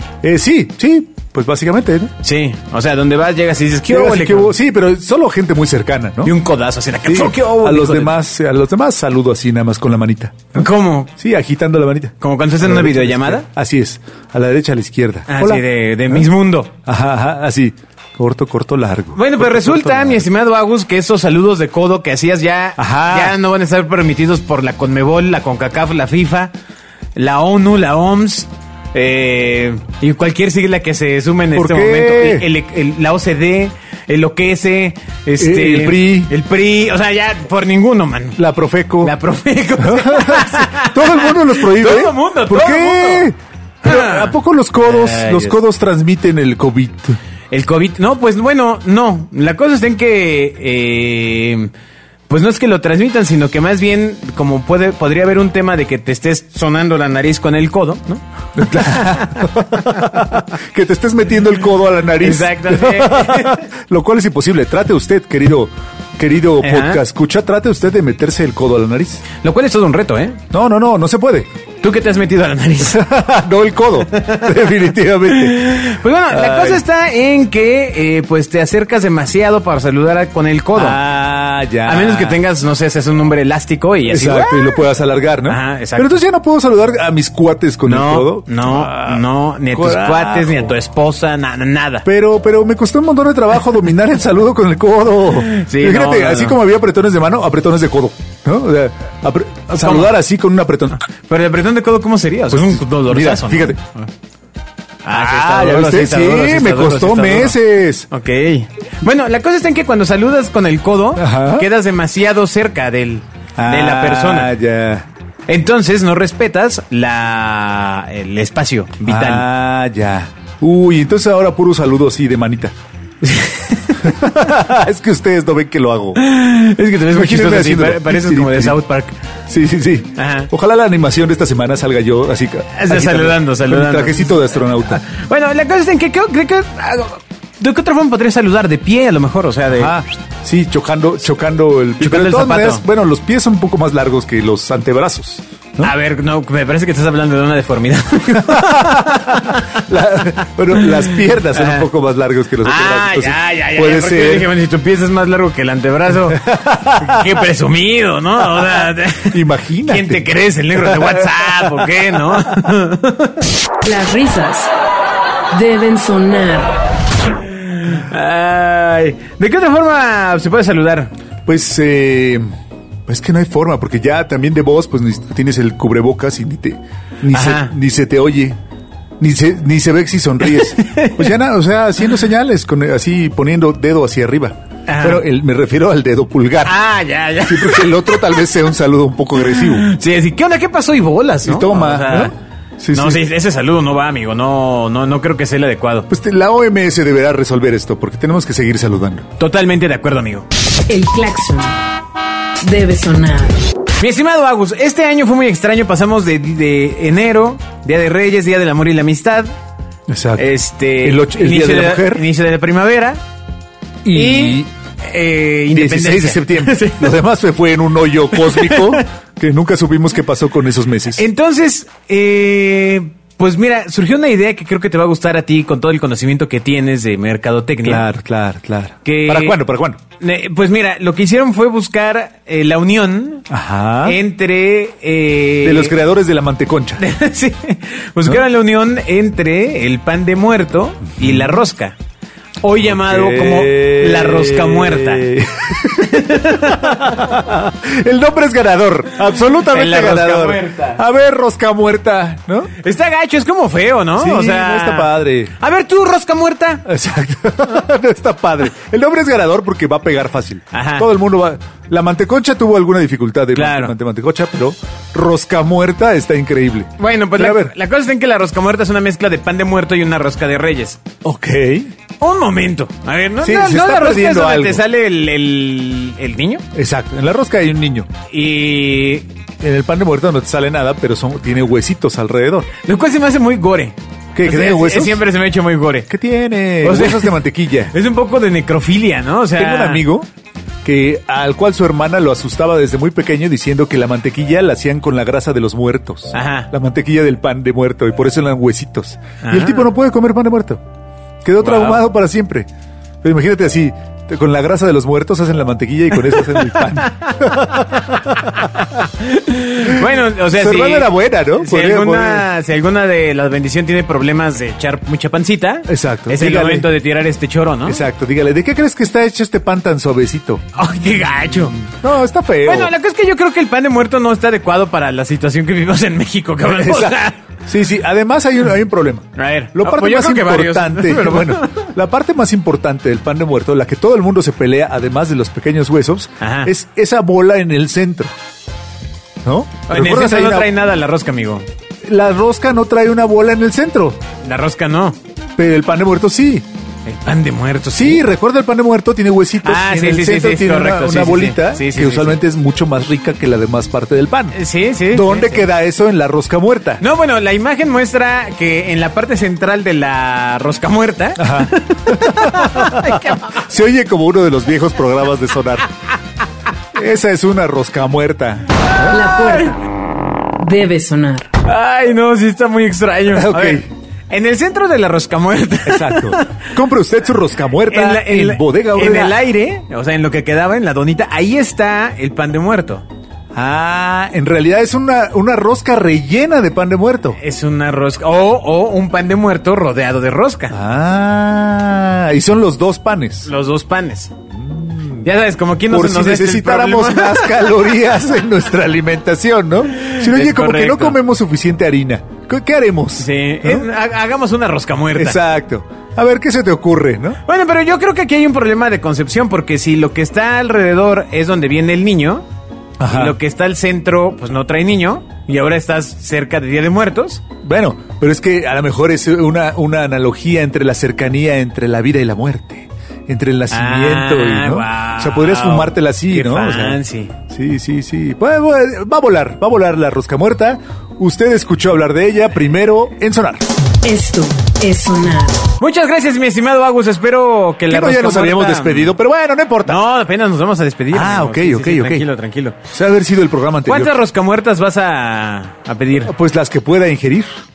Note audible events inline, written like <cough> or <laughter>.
Eh, sí, sí, pues básicamente. ¿no? Sí. O sea, donde vas, llegas y dices... ¿Qué Llegas y hubo, le- que hubo- Sí, pero solo gente muy cercana, ¿no? Y un codazo así en la Sí, cara. ¿Qué hubo, a los hijo de- demás, eh, a los demás saludo así nada más con la manita. ¿Cómo? Sí, agitando la manita. ¿Como cuando estás en A la una derecha, a la videollamada? izquierda. Así es, a la derecha, a la izquierda. Ah, Hola. sí, de, de mis mundo. Ajá, ajá, así. Corto, corto, largo. Bueno, pues Corto, corto, resulta, largo. mi estimado Agus, que esos saludos de codo que hacías ya, Ajá. ya no van a estar permitidos por la CONMEBOL, la CONCACAF, la FIFA, la ONU, la OMS eh, y cualquier sigla que se sume en ¿Por este qué? momento. El- el- el- la OCDE, el OQS, este, Eh, El PRI. El PRI, o sea, ya por ninguno, man. La Profeco. La <laughs> Profeco. <laughs> todo el mundo los prohíbe. ¿eh? Todo el mundo, ¿Por todo el qué? mundo. Pero, Ah. ¿A poco los codos, Ay, los Dios. codos transmiten el COVID? <laughs> El COVID. No, pues bueno, no. La cosa está en que. eh, pues no es que lo transmitan, sino que más bien, como puede, podría haber un tema de que te estés sonando la nariz con el codo, ¿no? que te estés metiendo el codo a la nariz. Exactamente. <laughs> Lo cual es imposible. Trate usted, querido, querido Ajá. podcast. Escucha, trate usted de meterse el codo a la nariz. Lo cual es todo un reto, ¿eh? No, no, no, no se puede. <laughs> ¿Tú qué te has metido a la nariz? no <laughs> el codo, definitivamente. Pues bueno, la Ay. cosa está en que, eh, pues te acercas demasiado para saludar a- con el codo. Ah, ya. A menos que tengas, no sé, seas un hombre elástico y así. ¡Ah! Exacto, y lo puedas alargar, ¿no? Ajá, exacto. Pero entonces ya no puedo saludar a mis cuates con el No, codo. no, Ah, no, ni a tus carajo. cuates, ni a tu esposa, na- nada. Pero, pero me costó un montón de trabajo dominar el saludo con el codo. Sí, Fíjate, no, no, así no. como había apretones de mano, apretones de codo. ¿no? O sea, apre- saludar así con un apretón. Pero el apretón de codo, ¿cómo sería? O sea, Pues, es un dolor. mira, fíjate. Ah, ya viste, sí, me costó meses. Ok. Bueno, la cosa está en que cuando saludas con el codo, Ajá. quedas demasiado cerca del, de la Ah, persona. ya. Entonces no respetas la, el espacio vital. Ah, ya. Uy, entonces ahora puro saludo así <laughs> de manita. es que ustedes no ven que lo hago. Es que te ves muy Imagínate chistoso así, haciéndolo. pa- pareces como de South Park. Sí, sí, sí. Ajá. Ojalá la animación de esta semana salga yo así. aquí también, saludando, con saludando. mi trajecito de astronauta. Bueno, la cosa está en que creo, creo que... ah, ¿De qué otra forma podrías saludar? De pie, a lo mejor, o sea, de... Ah, sí, chocando, chocando el Chocando el todas zapato. bueno, los pies son un poco más largos que los antebrazos. <laughs> A ver, no, me parece que estás hablando de una deformidad. La- bueno, las piernas son Ajá. un poco más largos que los Ah, antebrazos. ya, ya, ya. Puede ya, porque yo ser. dije, bueno, si tu pie es más largo que el <laughs> antebrazo, qué presumido, ¿no? O sea, <laughs> Imagínate. ¿Quién te crees? ¿El negro de WhatsApp o qué, <laughs> no? Las risas deben sonar. Ay, ¿De qué otra forma se puede saludar? Pues, eh, pues que no hay forma, porque ya también de voz, pues ni- tienes el cubrebocas y ni te, ni se, Ajá. ni se te oye. Ni se, ni se ve si sonríes. Pues ya nada, o sea, haciendo señales, con, así poniendo dedo hacia arriba. Ajá. Pero el, me refiero al dedo pulgar. Ah, ya, ya. Sí, porque el otro tal vez sea un saludo un poco agresivo. Sí, así, ¿qué onda? ¿Qué pasó? Y bolas, ¿no? Y toma, O sea, ¿no? Sí, no, sí. sí, ese saludo no va, amigo. No, no, no creo que sea el adecuado. Pues te- la OMS deberá resolver esto, porque tenemos que seguir saludando. Totalmente de acuerdo, amigo. El claxon debe sonar. Mi estimado Agus, este año fue muy extraño. Pasamos de, de enero, Día de Reyes, Día del Amor y la Amistad, Exacto. este <laughs> el, och- el Día inicio de la Mujer. inicio de la primavera y, eh, independencia. 16 <laughs> de septiembre. Sí. Lo demás se fue en un hoyo <laughs> cósmico que nunca supimos qué pasó con esos meses. Entonces, eh, pues mira, surgió una idea que creo que te va a gustar a ti con todo el conocimiento que tienes de mercadotecnia. claro, claro. Que- ¿Para cuándo? ¿Para cuándo? Eh, pues mira, lo que hicieron fue buscar eh, la unión Ajá. entre eh, de <laughs> los creadores de la manteconcha. sí. Buscaron la unión entre el pan de muerto y la rosca. hoy llamado como la rosca <laughs> muerta. El nombre es ganador, En absolutamente la rosca ganador. muerta. A ver, rosca muerta, ¿no? Está gacho, es como feo, ¿no? Sí, no está padre. A ver tú, rosca muerta. Exacto. <laughs> no está padre. El nombre es ganador porque va a pegar fácil. Ajá. Todo el mundo va. La manteconcha tuvo alguna dificultad de Claro. mante- manteconcha, pero rosca muerta está increíble. Bueno, pues Pero la, a ver. la cosa está en que la rosca muerta es una mezcla de pan de muerto y una rosca de reyes. Ok. Un momento. A ver, no, Sí, no, se no está la rosca es perdiendo donde algo. te sale el, el- el niño. Exacto. En la rosca hay un niño. Y. En el pan de muerto no te sale nada, pero son, tiene huesitos alrededor. Lo cual se me hace muy gore. ¿Qué, que O sea, tiene es- huesos? Siempre se me ha hecho muy gore. ¿Qué tiene? O sea- Huesos de mantequilla. Es un poco de necrofilia, ¿no? O sea. Tengo un amigo que al cual su hermana lo asustaba desde muy pequeño diciendo que la mantequilla la hacían con la grasa de los muertos. Ajá. La mantequilla del pan de muerto y por eso eran huesitos. Y Ah. el tipo no puede comer pan de muerto. Quedó Wow. traumado para siempre. Pero imagínate así, te- con la grasa de los muertos hacen la mantequilla y con eso hacen el <laughs> pan. Bueno, o sea, Su si, hermana era buena, ¿no? Si Podría- alguna, si alguna de las bendiciones tiene problemas de echar mucha pancita, Exacto, es el dígale. momento de tirar este choro, ¿no? Exacto, dígale, ¿de qué crees que está hecho este pan tan suavecito? Ay, qué gacho. No, está feo. Bueno, la cosa es que yo creo que el pan de muerto no está adecuado para la situación que vivimos en México, cabrón. O sea, Esa- Sí, sí, además hay un, hay un problema. A ver, no, la parte pues yo más creo que varios, <laughs> importante, pero bueno. bueno, la parte más importante del pan de muerto, la que todo el mundo se pelea, además de los pequeños huesos, Ajá. es esa bola en el centro. ¿No? en el ¿Recuerdas centro ahí no una- trae nada la rosca, amigo. La rosca no trae una bola en el centro, La rosca no. pero el pan de muerto sí. El pan de muerto. Sí, recuerda el pan de muerto tiene huesitos Ah, y en sí, el sí, sí, centro sí, tiene una- correcto, una, sí, sí, sí. bolita Sí, sí, que sí, usualmente es mucho más rica que la demás parte del pan. Eh, Sí, sí. ¿Dónde sí, sí. queda eso en la rosca muerta? No, bueno, la imagen muestra que en la parte central de la rosca muerta. Se oye como uno de los viejos programas de sonar. Esa es una rosca muerta. La puerta debe sonar. Ay, no, sí está muy extraño. Ah, <laughs> ok. A ver, en el centro de la rosca <laughs> muerta. Exacto. Compre usted su rosca muerta en, la- la- bodega en Aurrera. el aire, o sea, en lo que quedaba en la donita, ahí está el pan de muerto. Ah, en realidad es una, una rosca rellena de pan de muerto. Es una rosca. O, o un pan de muerto rodeado de rosca. Ah, y son los dos panes. Los dos panes. Ya sabes, como quien nos, Mm. Por si nos este el necesitáramos problema. más calorías en nuestra alimentación, ¿no? Si oye, Es como que no correcto. comemos suficiente harina. ¿Qué, qué haremos? Sí, ¿No? eh, ha- hagamos una rosca muerta. Exacto. A ver, ¿qué se te ocurre, no? Bueno, pero yo creo que aquí hay un problema de concepción, porque si lo que está alrededor es donde viene el niño, Ajá. y lo que está al centro, pues no trae niño, y ahora estás cerca de Día de Muertos. Bueno, pero es que a lo mejor es una, una analogía entre la cercanía entre la vida y la muerte. Entre el nacimiento Ah, y, ¿no? guau. O sea, podrías fumártela así, Qué ¿no? O sea, fancy. sí, sí, sí. Bueno, bueno, va a volar, va a volar la rosca muerta. Usted escuchó hablar de ella primero en Sonar. Esto es sonar. Muchas gracias, mi estimado Agus. Espero que la Claro, ya rosca nos habíamos muerta- despedido, pero bueno, no importa. No, apenas nos vamos a despedir. Ah, amigo. ok, Sí, sí, ok, sí, ok. Tranquilo, tranquilo. O sea, haber sido el programa anterior. ¿Cuántas roscamuertas vas a, a pedir? Pues las que pueda ingerir.